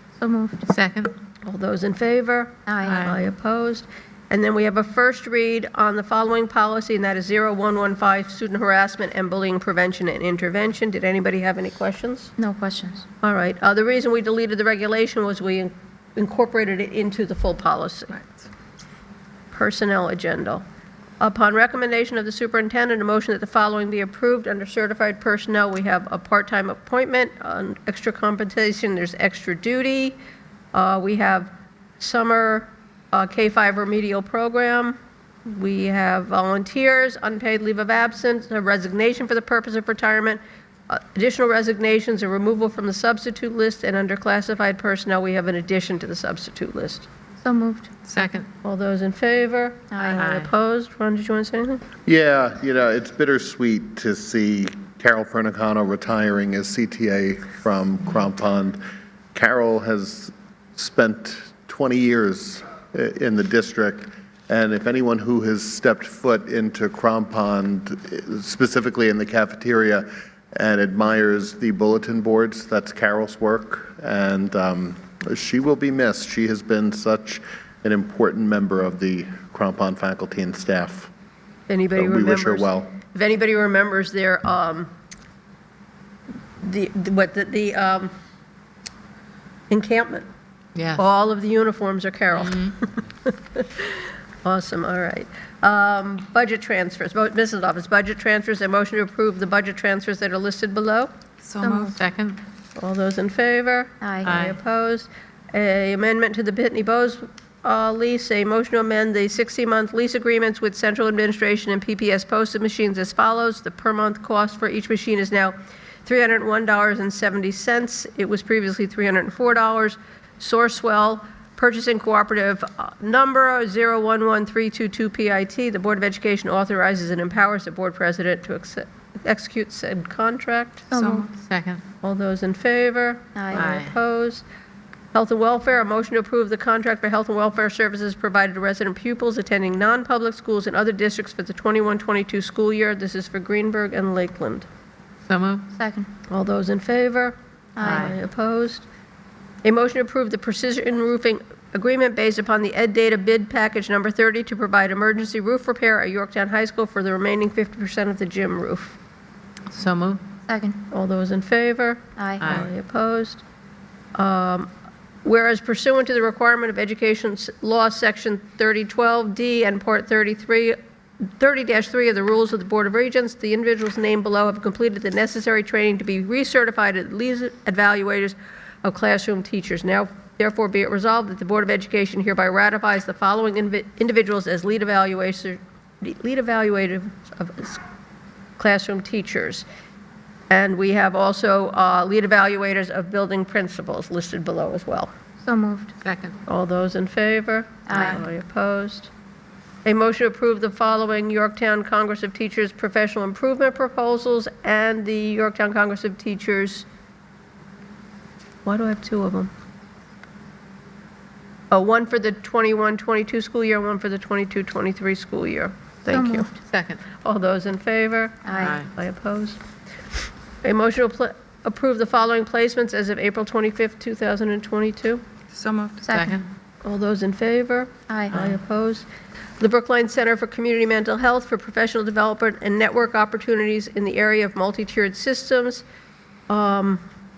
So moved. Second. All those in favor? Aye. Aye. Aye opposed. And then we have a first read on the following policy, and that is 0115, student harassment and bullying prevention and intervention. Did anybody have any questions? No questions. All right, uh, the reason we deleted the regulation was we in- incorporated it into the full policy. Personnel agenda. Upon recommendation of the superintendent, a motion that the following be approved. Under certified personnel, we have a part-time appointment, on extra compensation, there's extra duty. Uh, We have summer uh, K-5 remedial program. We have volunteers, unpaid leave of absence, a resignation for the purpose of retirement, uh, additional resignations, a removal from the substitute list, and under classified personnel, we have an addition to the substitute list. So moved. Second. All those in favor? Aye. Anyone Aye. Opposed? Ron, did you want to say anything? Yeah, you know, it's bittersweet to see Carol Fernicano retiring as CTA from Crampon. Carol has spent 20 years i- in the district, and if anyone who has stepped foot into Crampon, specifically in the cafeteria, and admires the bulletin boards, that's Carol's work, and um, she will be missed. She has been such an important member of the Crampon faculty and staff. If anybody Uh, we remembers. wish her well. If anybody remembers their, um, the, the- what, the- the um, encampment, Yes. Mm-hmm. all of the uniforms are Carol. Awesome, all right. Um, Budget transfers, Bo- Mrs. Office, budget transfers, a motion to approve the budget transfers that are listed below. So moved. Second. All those in favor? Aye. Aye. Any opposed? A amendment to the Pitney Bowes uh, lease, a motion to amend the 60-month lease agreements with central administration and PPS posted machines as follows. The per-month cost for each machine is now $301.70. It was previously $304. Sourcewell Purchasing Cooperative uh, number 011322PIT. The Board of Education authorizes and empowers the board president to accept- execute said contract. So moved. Second. All those in favor? Aye. Aye. Opposed? Health and welfare, a motion to approve the contract for health and welfare services provided to resident pupils attending non-public schools in other districts for the 21-22 school year. This is for Greenberg and Lakeland. So moved. Second. All those in favor? Aye. Opposed? A motion to approve the precision roofing agreement based upon the Ed Data Bid Package Number 30 to provide emergency roof repair at Yorktown High School for the remaining 50% of the gym roof. So moved. Second. All those in favor? Aye. Aye. Any opposed? Um, Whereas pursuant to the requirement of Education S- Law, Section 3012D and Part 33, 30-3 of the Rules of the Board of Regents, the individuals named below have completed the necessary training to be recertified as lead evaluators of classroom teachers. Now therefore be it resolved that the Board of Education hereby ratifies the following invi- individuals as lead evaluator, lead evaluators of s- classroom teachers. And we have also uh, lead evaluators of building principals listed below as well. So moved. Second. All those in favor? Aye. Any opposed? A motion to approve the following Yorktown Congress of Teachers professional improvement proposals and the Yorktown Congress of Teachers, why do I have two of them? Oh, one for the 21-22 school year, one for the 22-23 school year. Thank you. moved. Second. All those in favor? Aye. I oppose. A motion to pla- approve the following placements as of April 25th, 2022. So moved. Second. Second. All those in favor? I Aye. oppose. The Brookline Center for Community Mental Health for Professional Development and Network Opportunities in the Area of Multi-Tiered Systems. Um,